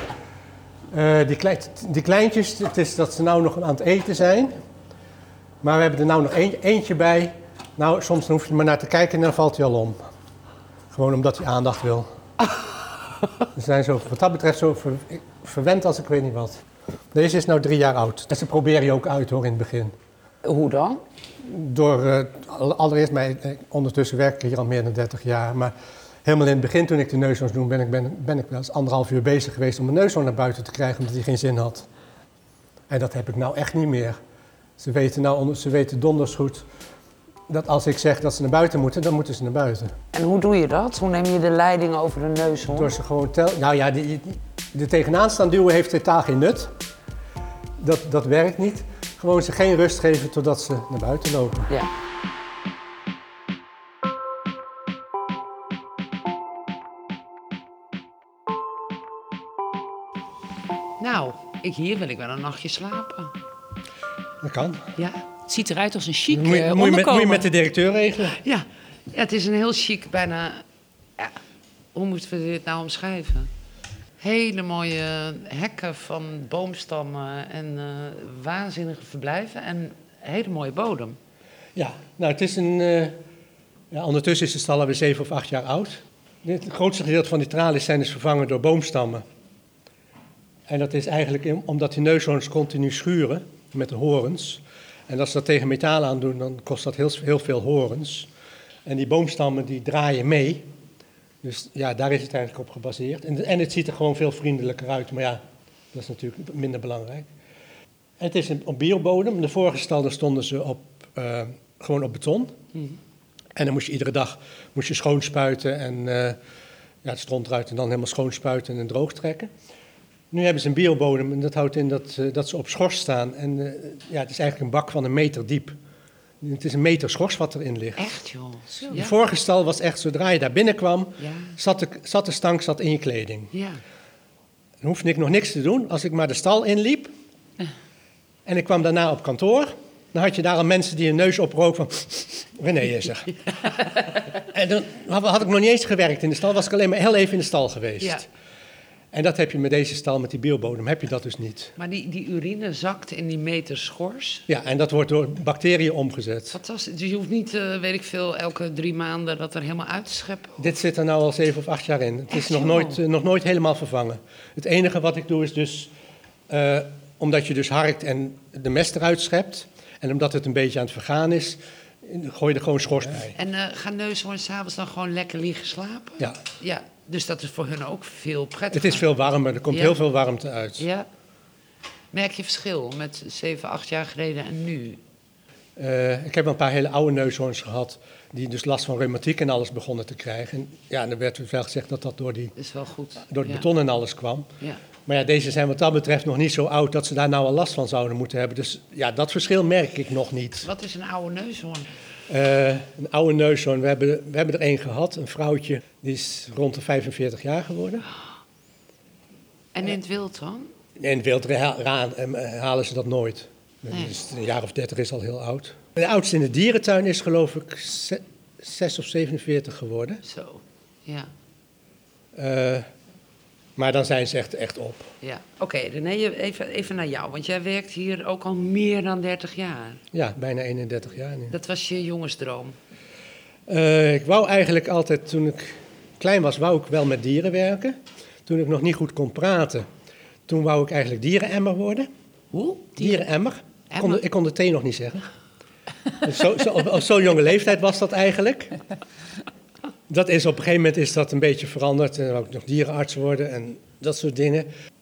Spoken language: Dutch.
Eh, die, klei- die kleintjes, het is dat ze nou nog aan het eten zijn. Maar we hebben er nou nog een- eentje bij. Nou, soms hoef je er maar naar te kijken en dan valt hij al om. Gewoon omdat hij aandacht wil. Ze zijn zo, wat dat betreft zo ver- verwend als ik weet niet wat. Deze is nou drie jaar oud. En ze proberen je ook uit hoor in het begin. Hoe dan? Door, eh, al- allereerst, mij, eh, ondertussen werk ik hier al meer dan 30 jaar. Maar helemaal in het begin, toen ik de neushoorns doen, ben ik, ben, ben ik wel eens anderhalf uur bezig geweest om mijn neushoorn naar buiten te krijgen, omdat hij geen zin had. En dat heb ik nou echt niet meer. Ze weten, nou, onder- ze weten donders goed dat als ik zeg dat ze naar buiten moeten, dan moeten ze naar buiten. En hoe doe je dat? Hoe neem je de leiding over de neus Door ze gewoon tel. Nou ja, die, die, de tegenaan staan duwen heeft totaal geen nut. Dat, dat werkt niet. Gewoon ze geen rust geven totdat ze naar buiten lopen. Ja. Nou, ik, hier wil ik wel een nachtje slapen. Dat kan. Ja. Het ziet eruit als een chic Moet eh, je- moet je met- moet onderkomen. je met de directeur regelen. Ja. ja, het is een heel chic, bijna... Ja, hoe moeten we dit nou omschrijven? Hele mooie hekken van boomstammen en eh, waanzinnige verblijven en hele mooie bodem. Ja, nou het is een... eh, ja, ondertussen is de stal alweer zeven of acht jaar oud. Dit- Het grootste gedeelte van die tralies zijn dus vervangen door boomstammen. En dat is eigenlijk in- omdat die neushoorns continu schuren met de horens. En als ze dat tegen metaal aandoen, dan kost dat heel, heel veel horens. En die boomstammen die draaien mee. Dus ja, daar is het eigenlijk op gebaseerd. En, en het ziet er gewoon veel vriendelijker uit. Maar ja, dat is natuurlijk minder belangrijk. Het is een- op biobodem. De vorige stal daar stonden ze op, eh, gewoon op beton. En dan moest je iedere dag moest je schoonspuiten en eh, ja, het stront eruit en dan helemaal schoonspuiten en droog trekken. Nu hebben ze een biobodem en dat houdt in dat, eh, dat ze op schors staan. En eh, ja, het is eigenlijk een bak van een meter diep. Het is een meter schors wat erin ligt. Echt joh. De Ja. vorige stal was echt, zodra je daar binnenkwam, Ja. zat de, zat de stank zat in je kleding. ja. Dan hoefde ik nog niks te doen als ik maar de stal inliep. En ik kwam daarna op kantoor. Dan had je daar al mensen die hun neus oproken van... René is er. en dan had, had ik nog niet eens gewerkt in de stal. Was ik alleen maar heel even in de stal geweest. Ja. En dat heb je met deze stal, met die biobodem, heb je dat dus niet. Maar die, die urine zakt in die meter schors. Ja, en dat wordt door bacteriën omgezet. Fantastisch. Dus je hoeft niet, eh, weet ik veel, elke drie maanden dat er helemaal uit te scheppen. Dit zit er nou al zeven of acht jaar in. Het is Echt, nog joh? nooit, eh, nog nooit helemaal vervangen. Het enige wat ik doe is dus, eh, omdat je dus harkt en de mest eruit schept, en omdat het een beetje aan het vergaan is, gooi je er gewoon schors bij. En eh gaan neushoorns s'avonds dan gewoon lekker liggen slapen? Ja, Ja, dus dat is voor hun ook veel het prettiger. is veel warmer, er komt Ja. heel veel warmte uit. Ja. Merk je verschil met 7, 8 jaar geleden en nu? Eh, ik heb een paar hele oude neushoorns gehad, die dus last van reumatiek en alles begonnen te krijgen. En ja, dan werd wel gezegd dat dat door, die, Dat is wel goed. door het ja. beton en alles kwam. Ja. Maar ja, deze zijn wat dat betreft nog niet zo oud dat ze daar nou al last van zouden moeten hebben. Dus ja, dat verschil merk ik nog niet. Wat is een oude neushoorn? Eh, een oude neushoorn. We hebben, we hebben er één gehad, een vrouwtje. Die is rond de 45 jaar geworden. En in het wild dan? In het wild ra- ra- em, eh, halen ze dat nooit. Nee. Dus een jaar of 30 is al heel oud. De oudste in de dierentuin is geloof ik 6 of 47 geworden. Zo. Ja. Eh, maar dan zijn ze echt, echt op. ja. Oké, René, je- even, even naar jou. Want jij werkt hier ook al meer dan 30 jaar. Ja, bijna 31 jaar nu. Dat was je jongensdroom. Eh, ik wou eigenlijk altijd, toen ik klein was, wou ik wel met dieren werken. Toen ik nog niet goed kon praten, toen wou ik eigenlijk dierenemmer worden. Hoe? Dierenemmer. Ik kon, de, Emmer? ik kon de T nog niet zeggen. Dus zo, zo, op, op zo'n jonge leeftijd was dat eigenlijk. Dat is op een gegeven moment is dat een beetje veranderd. En dan wou ik nog dierenarts worden en dat soort dingen.